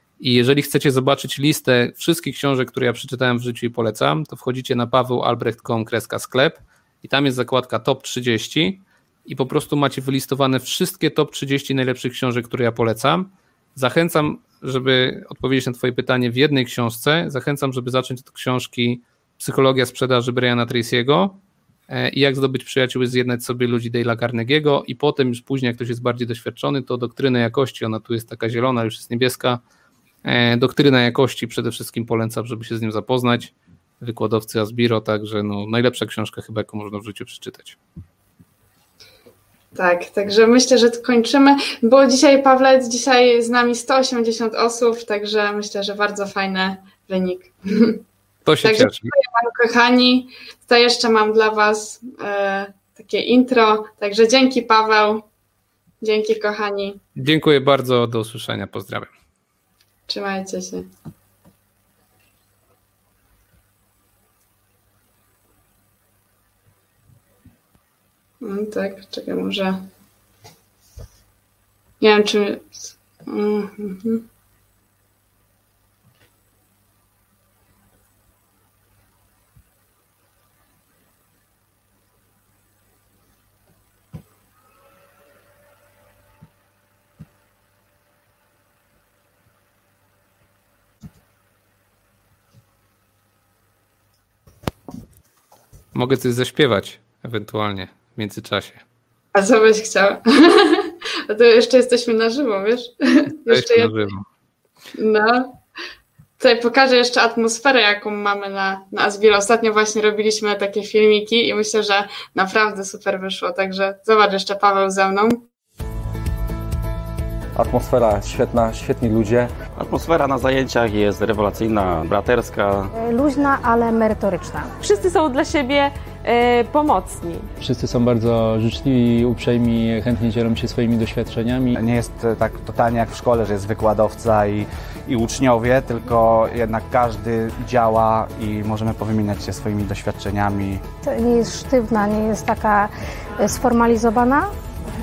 i jeżeli chcecie zobaczyć listę wszystkich książek, które ja przeczytałem w życiu i polecam, to wchodzicie na pawełalbrecht.com kreska sklep i tam jest zakładka top 30 i po prostu macie wylistowane wszystkie top 30 najlepszych książek, które ja polecam. Zachęcam, żeby odpowiedzieć na Twoje pytanie w jednej książce. Zachęcam, żeby zacząć od książki Psychologia sprzedaży Briana Tracy'ego e, i jak zdobyć przyjaciół i zjednać sobie ludzi Dale'a Carnegie'ego i potem już później, jak ktoś jest bardziej doświadczony, to doktrynę jakości, ona tu jest taka zielona, już jest niebieska, doktryna jakości przede wszystkim polecam, żeby się z nim zapoznać. Wykładowcy Asbiro, także no, najlepsza książka chyba, jaką można w życiu przeczytać. Tak, także myślę, że kończymy. Było dzisiaj, Pawle, dzisiaj z nami 180 osób, także myślę, że bardzo fajny wynik. To się także cieszy. Wam, kochani. Tutaj jeszcze mam dla Was e, takie intro, także dzięki Paweł, dzięki kochani. Dziękuję bardzo, do usłyszenia, pozdrawiam. Trzymajcie się. No tak, czekaj, może. Nie wiem, czy. Mhm. Mogę coś zaśpiewać ewentualnie w międzyczasie. A co byś chciał? A to jeszcze jesteśmy na żywo, wiesz? Jeszcze na żywo. No. Tutaj pokażę jeszcze atmosferę, jaką mamy na, na Asbiro. Ostatnio właśnie robiliśmy takie filmiki i myślę, że naprawdę super wyszło. Także zobacz jeszcze Paweł ze mną. Atmosfera świetna, świetni ludzie. Atmosfera na zajęciach jest rewelacyjna, braterska. Luźna, ale merytoryczna. Wszyscy są dla siebie e, pomocni. Wszyscy są bardzo życzliwi, uprzejmi, chętnie dzielą się swoimi doświadczeniami. Nie jest tak totalnie jak w szkole, że jest wykładowca i, i uczniowie, tylko jednak każdy działa i możemy powymieniać się swoimi doświadczeniami. To nie jest sztywna, nie jest taka e, sformalizowana,